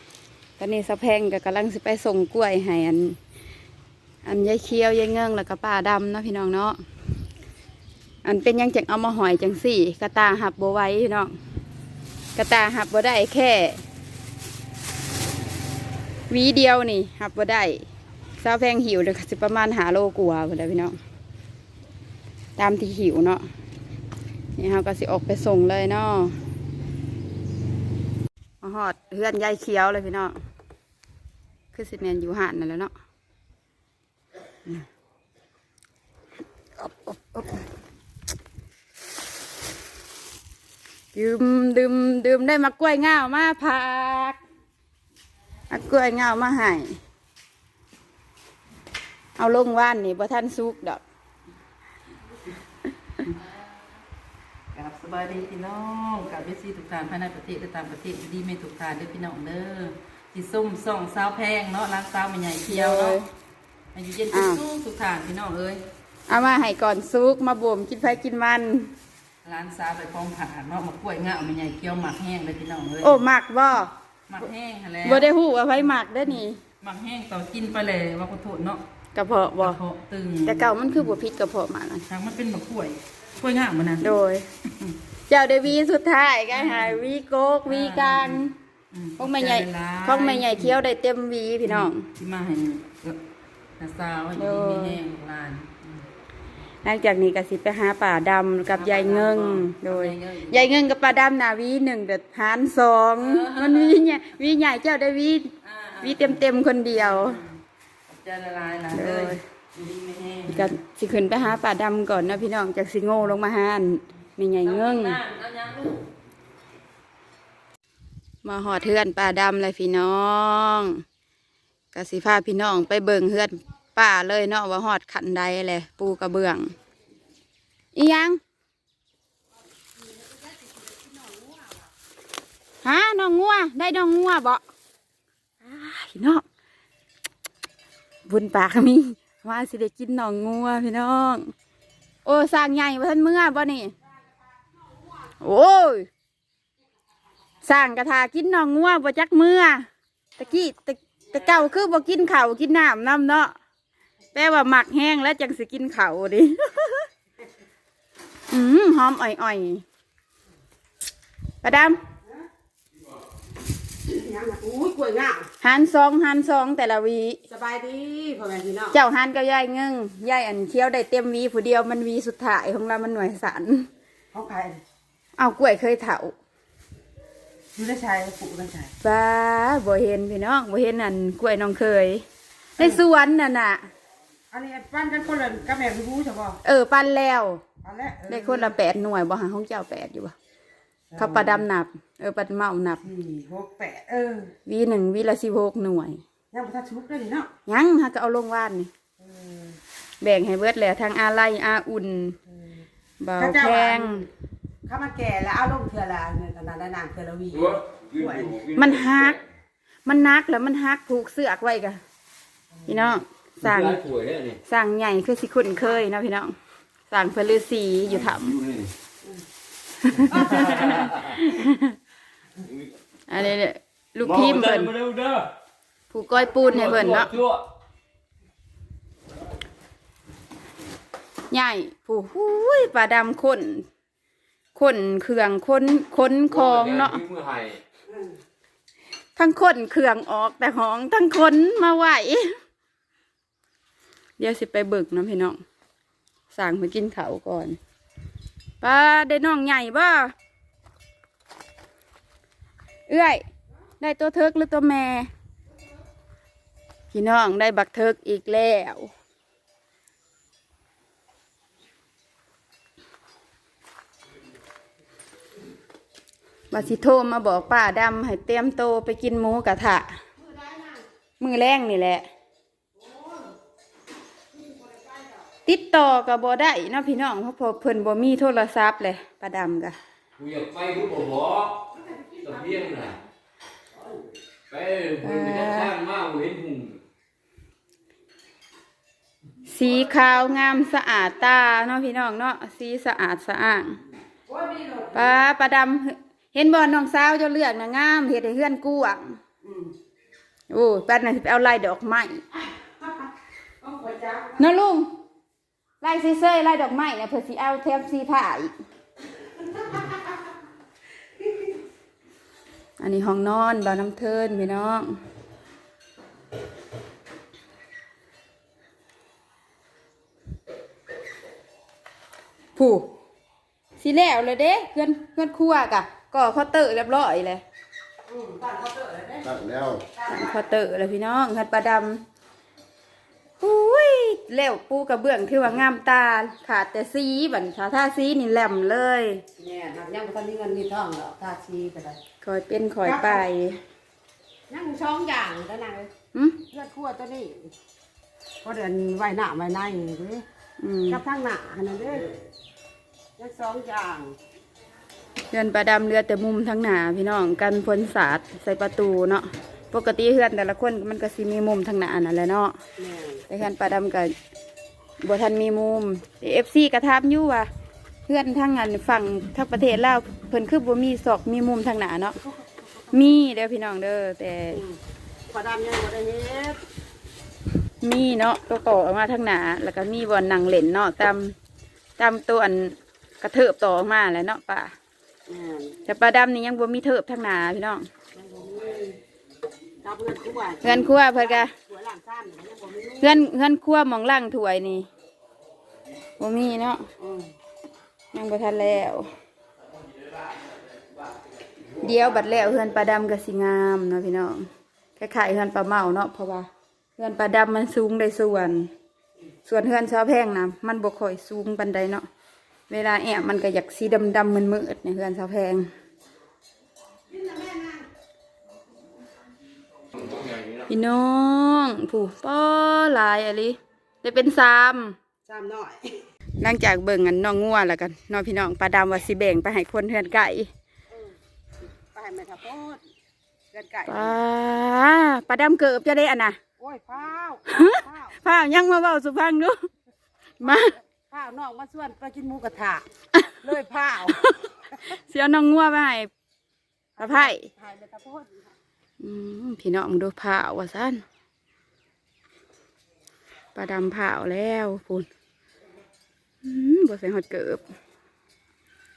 ตอนนี้สะแพงก็กำลังสิไปส่งกล้วยให้อัน อันยายเคี้ยวยายเงิงแล้วก็ป้าดำเนาะพี่น้องเนาะอันเป็นยังจังเอามาหอยจังสี่กระตาหับโบไว้พี่น้องกระตาหับโบได้แค่วีเดียวนี่หับโบได้สาแพงหิวเดี๋ยสิประมาณหาโลกว่าพุ่นแล้วพี่น้องตามที่หิวเนาะ นี่เราก็สิออกไปส่งเลยเนาะมาหอดเฮือนยายเขียวเลยพี่น้องคือสิเนียนอยู่ห่านนั่นแล้วเนาะดื่มดื่มดื่มได้มากล้วยง่าวมาพักมากล้วยง่าวมาให้เอาลงว่านนี่บ่ท่านสุกดอก บสบายดีพี่น้องกับเบสซี่ทุกท่านภายในประเทศและต่างประเทศอยู่ดีไม่ทุกท่านเด้อพี่น้องเด้อที่ส้มส่องสาวแพงเนาะร้านสาวมันใหญ่เคียวเนาะอายุเย็นอ้าวสู้ทุกท่านพี่น้องเอ้ยเอามาให้ก่อนซุกมาบ่มกินไฟกินมันร้านสาวไปคลองผ่าเนาะมากล้วยงามันใหญ่เคียวหมักแห้งเลยพี่น้องเอ้ยโอ้หมักบ่หมักแห้งหั่นแหล้วบ่ได้ฮู้ว่าไฟหมักได้อนี่หมักแห้งต่อกินไปเลยว่าขอโทษเนาะกระเพาะบ่กระเพาะตึงแต่เก่ามันคือบ่พิษกระเพาะหมานั่นทางมันเป็นมะกล้วย กล้วยงามันนั่นโดย เจ้าได้วีสุดท้ายก็หายวีโกกวีกลางอืมพวกแม่ใหญ่ใจละลายพวกแม่ใหญ่เคี้ยวได้เต็มวีพี่น้องที่มาให้น้าสาวให้ดีมีแห้งลานอืมหลังจากนี้ก็สิไปหาป่าดำกับยายเงิงโดยยายเงิงยายเงิงกับป่าดำน่ะวีหนึ่งเด็ดหารสองมันวีใหญ่วีใหญ่เจ้าได้วีอ่าวีเต็มเต็มๆคนเดียวจะละลายหลานเลยดีไม่แห้ง ก็สิขึ้นไปหาป่าดำก่อนนะพี่น้องจากสิโง่ลงมาหานม่ใหญ่เงิงน้ำเอายังมาหอดเทือนป่าดำเลยพี่น้องกสิพาพี่น้องไปเบิ่งเฮือนป่าเลยเนาะว่าหอดขันใดเลยปูกระเบื้องอียังฮะน้องงัวได้น้องงัวบ่อ้ายพี่น้องบุญปากมี ว่าสิได้กินหนองงัวพี่น้อง โอ้สร้างใหญ่ว่าท่านเมื่อบ่นี่ โอ้ยสร้างกระทากินหนองงัวบ่จักเมื่อตะกี้ตะตะเก่าคือบ่กินข้าวกินน้ำน้ำเนาะแปลว่าหมักแห้งแล้วจังสิกินข้าวดิอืมหอมอ่อยๆประด ยังน่ะอุ้ยกล้วยงามำหันซองหันซองแต่ละวีสบายดีพ่อแม่พี่น้องเจ้าหันก็ย่ายเงิงย่ายอันเคี้ยวได้เต็มวีผู้เดียวมันวีสุดท้ายของเรามันหน่วยสันเขาขายเอากล้วยเคยเถาอยู่ในชายปลูกในชายฟ้าบ่เห็นพี่น้องบ่เห็นอันกล้วยน้องเคยในสวนน่ะน่ะอันนี้ปั้นกันคนละกับแม่พี่บูใช่ป่ะเออปั้นแล้วอันแรกได้คนละแปดหน่วยบ่หาของเจ้าแปดอยู่บ่ เขาประดำนับ เออปัดเมานับสี่หกแปดเออวีหนึ่งวีละสิบหกหน่วย ยังบ่ทันชุกได้นี่เนาะยังฮะก็เอาลงว่านนี่แบ่งให้เบิดแล้วทางอาไลอาอุ่นเบาแพง ข้ามาแก่แล้วเอาลงเทื่อละเนี่ยขนาดนั้นนางเทื่อละวีกล้วยมันฮัก มันนักแล้วมันฮักผูกเสือกไว้กะพี่น้องสั่งร้านสวยเนี่ยนี่สั่งใหญ่คือสิคุ้นเคยเนาะพี่น้องสั่งเพลือสีอยู่ถ้อยู่นี่ำ อันนี้เนี่ยลูกทีมเพิ่นมาเร็วเด้อผูกก้อยปูนให้เพิ่นเนาะชั่วใหญ่ผู้หูยปลาดำคนคนเครื่องคนคนของเนาะมือไห้ทั้งคนเครื่องออกแต่ของทั้งคนมาไหวเดี๋ยวสิไปเบิกเนาะพี่น้องสั่งมากินเขาวก่อน ปลาได้น้องใหญ่บ่เอื้อย ได้ตัวเทิกหรือตัวแม่พี่น้องได้บักเทิกอีกแล้วมาสิโทรมาบอกป้าดำให้เตรียมโตไปกินหมูกระทะ มือแรงนี่แหละ ติดต่อกับบ่ได้เนาะพี่น้องเพราะพอเพิ่นบ่มีโทรศัพท์เลยป้าดำกะกูอยากไปกูบอกบอกตะเพียงน่ะไปมึงไปทำทางมากกูเห็นหุ่งสีขาวงามสะอาดตาเนาะพี่น้องเนาะสีสะอาดสะอ้างโอ้ยมีรถปลาปลาดำเห็นบ่น้องสาวเจ้าเลือกนะงามเฮ็ดให้เฮือนกวางอืมโอ้แป๊ดน่ะสิไปเอาลายดอกไม้ต้องขอจ้าเนาะลุง ลายเซ่ๆลายดอกไม้เนี่ยเพิ่นสิเอาแถมสีผ้าอีก อันนี้ห้องนอนบ่าวน้ำเทินพี่น้องผู้สิแล้วเลยเด้เพื่อนเพื่อนครัวกะก่อข้าวเตอร์เรียบร้อยเลยอืมบ้านเขาเตอะเลยเด้ตัดแล้วข้าวเตอร์เลยพี่น้องเงินปลาดำ อุ้ยแล้วปูกระเบื้องที่ว่างามตาขาดแต่สีบันชาท่าสีนี่แหลมเลยเนี่ยนักยังบ่ทันมีเงินมีทองหรอกตาชีก็ได้คอยเป็นคอยไปยังช่องอย่างแล้วนางเอ้ยอืมเลือดคั่วตัวนี้เพราะเดือนไว้หน้าไว้ในนี่เด้อืมกับทางหน้าอันนั้นเด้ยังสองอย่างเรือนปลาดำเรือแต่มุมทั้งหนาพี่น้องกันพ้นศาสตร์ใส่ประตูเนาะ ปกติเฮือนแต่ละคนมันก็สิมีมุมทั้งหนานั่นแหละเนาะแม่นแต่เฮือนปลาดำกับบัทันมีมุมเอฟซีกระทามอยู่ว่าเพื่อนทั้งงานฝั่งทั้งประเทศลาวเพิ่นคือบ่มีศอกมีมุมทางหนาเนาะมีเด้อพี่น้องเด้อแต่อืมพอดำยังบ่ได้เฮ็ดมีเนาะก็ต่อออกมาทางหนาแล้วก็มีบอนนังเล่นเนาะตามตามตัวอันกระเทิบต่อออกมาแหล้วเนาะป่าแม่นแต่ปลาดำนี่ยังบ่มีเทิบทางหนาพี่น้อง ยัง บ่มีกับเงินคั่วเฮือนครัวเพิ่นก็หัวหลังซ้ำนี่ยังบ่มีเฮือนเฮือนครัวหมองล่างถ้วยนี่บ่มีเนาะ อืมยังบ่ทันแล้ว เดี๋ยวบัดแล้วเฮือนปลาดำก็สิงามเนาะพี่น้องคล้ายๆเฮือนปลาเมาเนาะเพราะว่าเฮือนปลาดำมันสูงได้ส่วน ส่วนเฮือนชาวแพงนะมันบ่ค่อยสูงปานใดเนาะเวลาแอบมันก็อยากสีดำๆมืดๆในเฮือนชาวแพง พี่น้องผู้ป้อหลายอะไรได้เป็นสามซ้ำหน่อยหลังจากเบิ่งกันน้องงัวแล้วกันน้องพี่น้องปลาดำว่าสิแบ่งไปให้คนเฮือนไก่ไปให้แม่ทับโพดเกินไก่ปลาปลาดำเกิบจะได้อันน่ะโอ้ยพ้าวพ้าวพ้ายังมาเว้าสุพังดูมาพ้าวนอกมาส่วนไปกินหมูกระทะเลยพ้าวเสียน้องงัวไปให้ปลาไผ่ถ่ายแม่ทับโพดอืม พี่น้องดูผ่าว่าสั้นปลาดำผ่าแล้วพูนอืมบ่ใส่หดเกิบ